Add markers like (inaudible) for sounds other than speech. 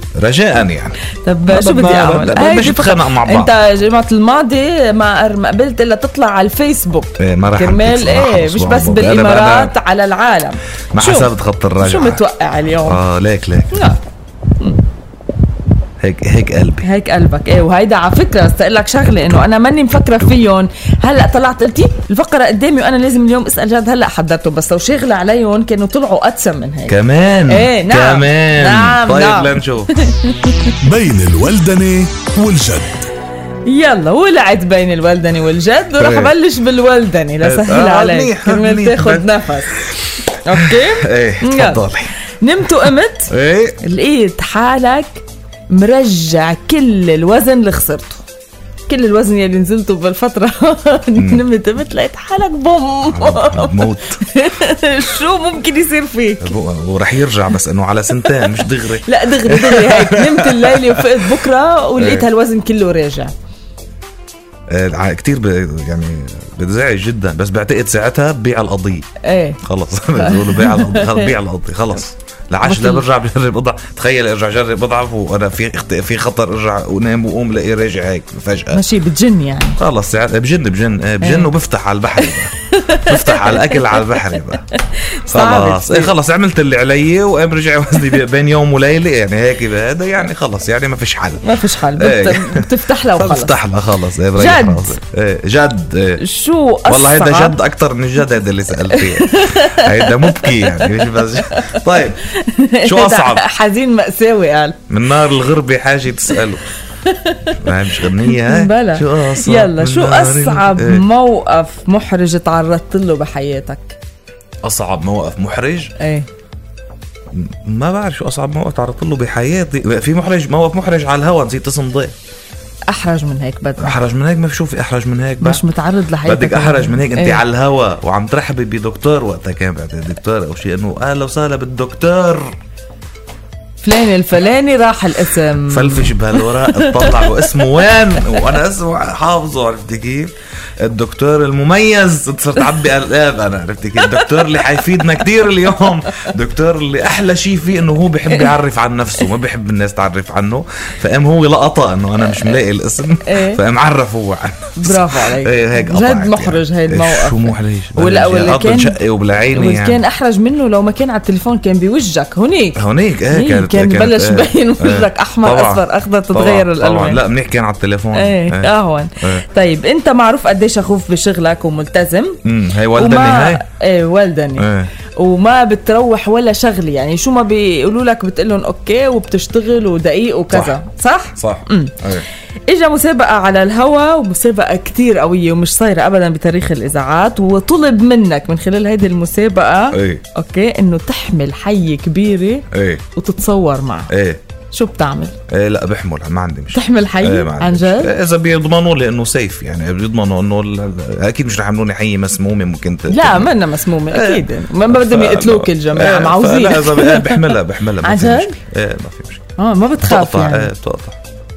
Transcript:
رجاء يعني طب شو بدي اعمل؟ بدنا- بدنا هيدي نشوف فقط. خنق مع بعض انت الجمعة الماضي ما ما قبلت الا تطلع على الفيسبوك إيه، ما راح كرمال أحكي بصراحة ايه مش الأسبوع بس الماضي. أنا بقى- بالامارات على العالم مع شو؟ حسابة خط الرجعة شو متوقع اليوم؟ اه ليك ليك لا هيك هيك قلبي هيك قلبك ايه وهيدا على فكره بس اقول لك شغله انه انا ماني مفكره فيهم هلا طلعت قلتي الفقره قدامي وانا لازم اليوم اسال جد هلا حضرتهم بس لو شاغله عليهم كانوا طلعوا اتسم من هيك كمان إيه، نعم. كمان نعم، طيب نعم. (laughs) لنشوف بين الولدنة والجد يلا ولعت بين الولدني والجد وراح إيه. بلش بالولدني لسهل آه، عليك منيح، كرمال منيح. تاخد نفس اوكي (laughs) ايه يلا. تفضلي نمت وقمت ايه لقيت حالك مرجع كل الوزن اللي خسرته كل الوزن يلي نزلته بالفترة (laughs) نمت قمت لقيت حالك بوم (laughs) موت شو ممكن يصير فيك؟ وراح يرجع بس انه على سنتين مش دغري لا دغري دغري هيك نمت الليلة وفقت بكرة ولقيت إيه. هالوزن كله راجع آه، ع- كتير ب... يعني بتزعج جدا بس بعتقد ساعتها ببيع القضيه ايه خلص (laughs) بيقولوا بيع القضيه خلص بيع القضيه خلص لعش لا برجع بجرب بضع تخيل ارجع جرب اضعف وانا في اخت... في خطر ارجع ونام وقوم لاقي راجع هيك فجاه ماشي بتجن يعني خلص ساعتها بجن بجن آه، بجن إيه. وبفتح على البحر (laughs) بقى. بفتح على الاكل على البحر بقى صعبة خلص كتير. ايه خلص عملت اللي علي وقام رجع وزني بي- بين يوم وليله يعني هيك هذا يعني خلص يعني ما فيش حل ما فيش حل إيه. بت- (laughs) بتفتح لها وخلص افتح لها خلص ايه بريح جد. راسي. ايه جد ايه شو أصعب والله هيدا جد اكثر من الجد هيدا اللي سالت (laughs) فيه هيدا مبكي يعني (laughs) مش بس طيب شو (laughs) هيدا اصعب حزين مأساوي قال من نار الغربة حاجة (laughs) تسأله ما مش غنية هاي بلا شو اصعب يلا من شو نار أصعب ال- إيه. موقف محرج تعرضت له بحياتك اصعب موقف محرج ايه ما بعرف شو اصعب موقف تعرضت له بحياتي في محرج موقف محرج على الهوا نسيت تمضي أحرج من هيك بدك احرج من هيك ما بشوف احرج من هيك بعد. مش متعرض لحياتك بدك احرج من هيك انت إيه. على الهوا وعم ترحبي بدكتور وقتها كان بعتقد دكتور او شيء انه اهلا وسهلا بالدكتور فلان الفلاني راح الاسم فلفش بهالوراق (laughs) اطلع واسمه وين نعم. وانا اسمه حافظه عرفتي كيف؟ الدكتور المميز صرت عبي قلقاب انا عرفتي كيف؟ الدكتور اللي حيفيدنا كثير اليوم، دكتور اللي احلى شيء فيه انه هو بحب يعرف عن نفسه، ما بحب الناس تعرف عنه، فقام هو لقطه انه انا مش ملاقي الاسم إيه. فقام عرف هو عن نفسه. برافو عليك. ايه هيك جد قطعت محرج هاي يعني. الموقف. شو محرج؟ ولا- واللي يعني كان- شقي وبلعيني واللي كان يعني أحرج منه لو ما كان على التليفون كان بوجهك هنيك هونيك ايه هنيك كانت كان كانت- بلش إيه. يبين إيه. وجهك أحمر طبعاً. أصفر أخضر طبعاً، تتغير طبعاً. الألوان لا منيح كان على التليفون ايه اهون إيه. طيب انت معروف قديش اخوف بشغلك وملتزم امم هي والدني وما هاي ايه والدني إيه. وما بتروح ولا شغله يعني شو ما بيقولوا لك بتقول لهم اوكي وبتشتغل ودقيق وكذا صح, صح؟ صح أمم. ايه اجا مسابقة على الهوا ومسابقة كتير قوية ومش صايرة ابدا بتاريخ الاذاعات وطلب منك من خلال هيدي المسابقة إيه. اوكي انه تحمل حية كبيرة ايه وتتصور معها ايه شو بتعمل؟ إيه لا بحمل ما عندي مش تحمل حية ما عن عندي جد؟ مشكلة. اذا بيضمنوا لي انه سيف يعني بيضمنوا انه ال- ال- اكيد مش رح يعملوني حيه مسمومه ممكن ت- لا ما لنا مسمومة اكيد ما بدهم فلا- يقتلوك إيه، الجماعة فلا معوزين اذا ب- إيه، بحملها بحملها ما عن في جد؟ مشكله ايه ما في مشكله اه ما بتخاف بتقطع يعني ايه بتقطع